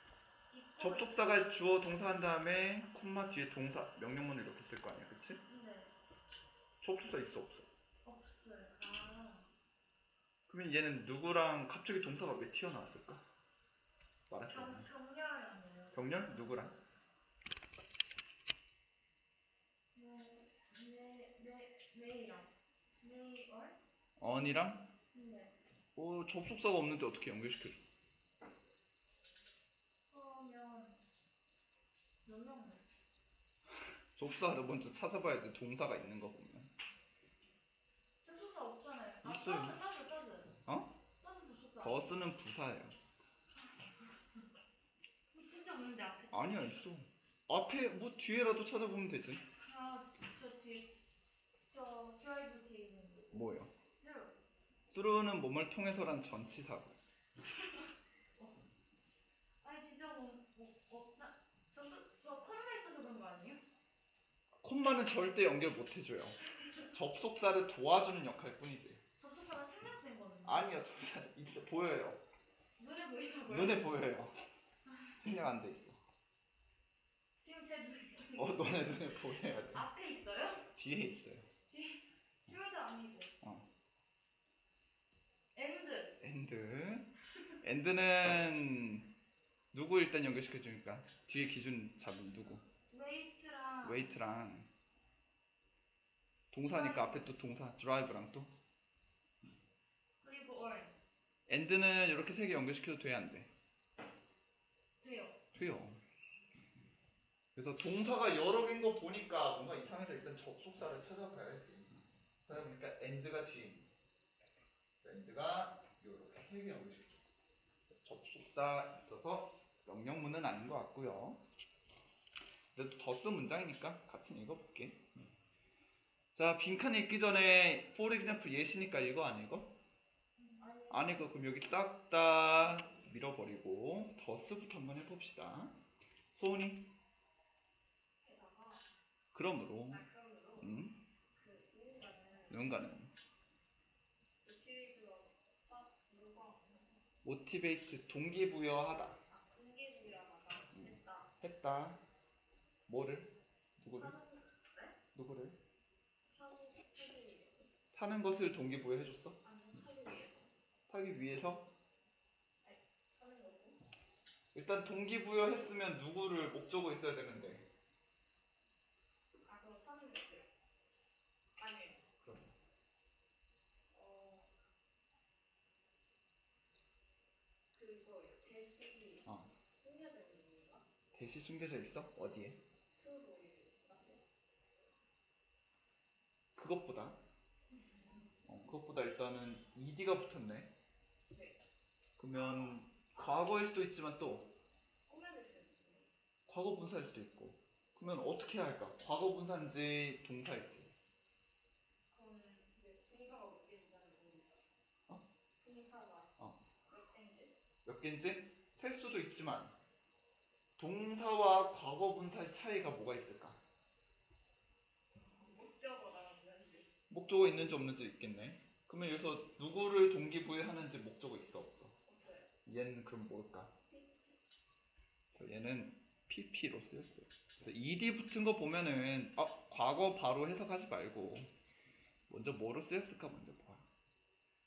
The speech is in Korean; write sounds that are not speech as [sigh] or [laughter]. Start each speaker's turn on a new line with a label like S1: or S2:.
S1: 접속사가 주어 동사한 다음에 콤마 뒤에 동사 명령문을 이렇게 쓸 거 아니야?
S2: 네.
S1: 접속사 있어 없어?
S2: 없어요. 아.
S1: 그러면 얘는 누구랑 갑자기 동사가 왜 튀어나왔을까? 말할 수
S2: 경,
S1: 없네.
S2: 경렬이라네요.
S1: 경렬 누구랑?
S2: 네, 네, 네, 네이랑. 네이얼?
S1: 언이랑?
S2: 네.
S1: 어 접속사가 없는데 어떻게 연결시켜줘?
S2: 그러면 명령문. [laughs]
S1: 접속사를 먼저 찾아봐야지 동사가 있는 거 보면. 있어요. 어? 더 쓰는 부사예요.
S2: 진짜 없는데 앞에.
S1: 아니야 있어. 앞에 뭐 뒤에라도 찾아보면 되지.
S2: 아, 저 뒤에 저 드라이브 뒤에 있는 거.
S1: 뭐요?
S2: 네.
S1: through는 몸을 통해서란 전치사고.
S2: 아니 진짜 뭐, 뭐 없나? 저저 저 컴마 있어서 그런 거 아니에요?
S1: 콤마는 절대 연결 못 해줘요. 접속사를 도와주는 역할 뿐이지.
S2: 접속사가 생략된 거는.
S1: 아니요, 접속사 있어 보여요.
S2: 눈에 보이는 거예요?
S1: 눈에 보여요. 생략 안 돼 있어.
S2: 지금 제 눈에.
S1: 어, 너네 눈에 보여야 돼.
S2: 앞에 있어요?
S1: 뒤에 있어요.
S2: 뒤에 슈드 아니고.
S1: 어.
S2: 엔드.
S1: 엔드. 엔드는 누구 일단 연결시켜 주니까 뒤에 기준 잡은 누구?
S2: 웨이트랑.
S1: 웨이트랑 동사니까 앞에 또 동사 드라이브랑 또. 엔드는 이렇게 세 개 연결시켜도 돼야 안 돼?
S2: 돼요.
S1: 돼요. 그래서 동사가 여러 개인 거 보니까 뭔가 이상해서 일단 접속사를 찾아봐야지. 그러다 보니까 엔드가 뒤에. 엔드가 이렇게 세 개 연결시켜. 접속사 있어서 명령문은 아닌 것 같고요. 그래도 더쓴 문장이니까 같이 읽어볼게. 자, 빈칸 읽기 전에 for example 예시니까 읽어 안 읽어?
S2: 아니.
S1: 안 읽어. 그럼 여기 싹다 밀어버리고 더스부터 한번 해봅시다. 소은이 그러므로
S3: 아 그러므로
S1: 음,
S3: 그 누군가는 모티베이트
S1: 동기부여하다
S3: 아 동기부여하다
S1: 음.
S3: 했다
S1: 했다. 뭐를? 누구를?
S3: 네?
S1: 누구를?
S3: 사는
S1: 것을 동기부여해줬어? 하기 위해서 일단 동기부여 했으면 누구를 목적어 있어야 되는데
S3: 아 그럼 사는 거죠 아니에요
S1: 그럼
S3: 어 그거요 대식이
S1: 어.
S3: 숨겨져 있는 건가?
S1: 대시 숨겨져 있어? 어디에? 그것보다 어, 그것보다 일단은 ed가 붙었네.
S3: 네.
S1: 그러면 과거일 수도 있지만 또 과거 분사일 수도 있고. 그러면 어떻게 해야 할까? 과거 분사인지 동사일지.
S3: 어?
S1: 어.
S3: 몇 개인지
S1: 셀 수도 있지만 동사와 과거 분사의 차이가 뭐가 있을까? 목적어 있는지 없는지 있겠네. 그러면 여기서 누구를 동기부여하는지 목적어 있어. 얘는 그럼 뭘까? 얘는 PP로 쓰였어요. 그래서 ED 붙은 거 보면은 아, 과거 바로 해석하지 말고 먼저 뭐로 쓰였을까 먼저 봐.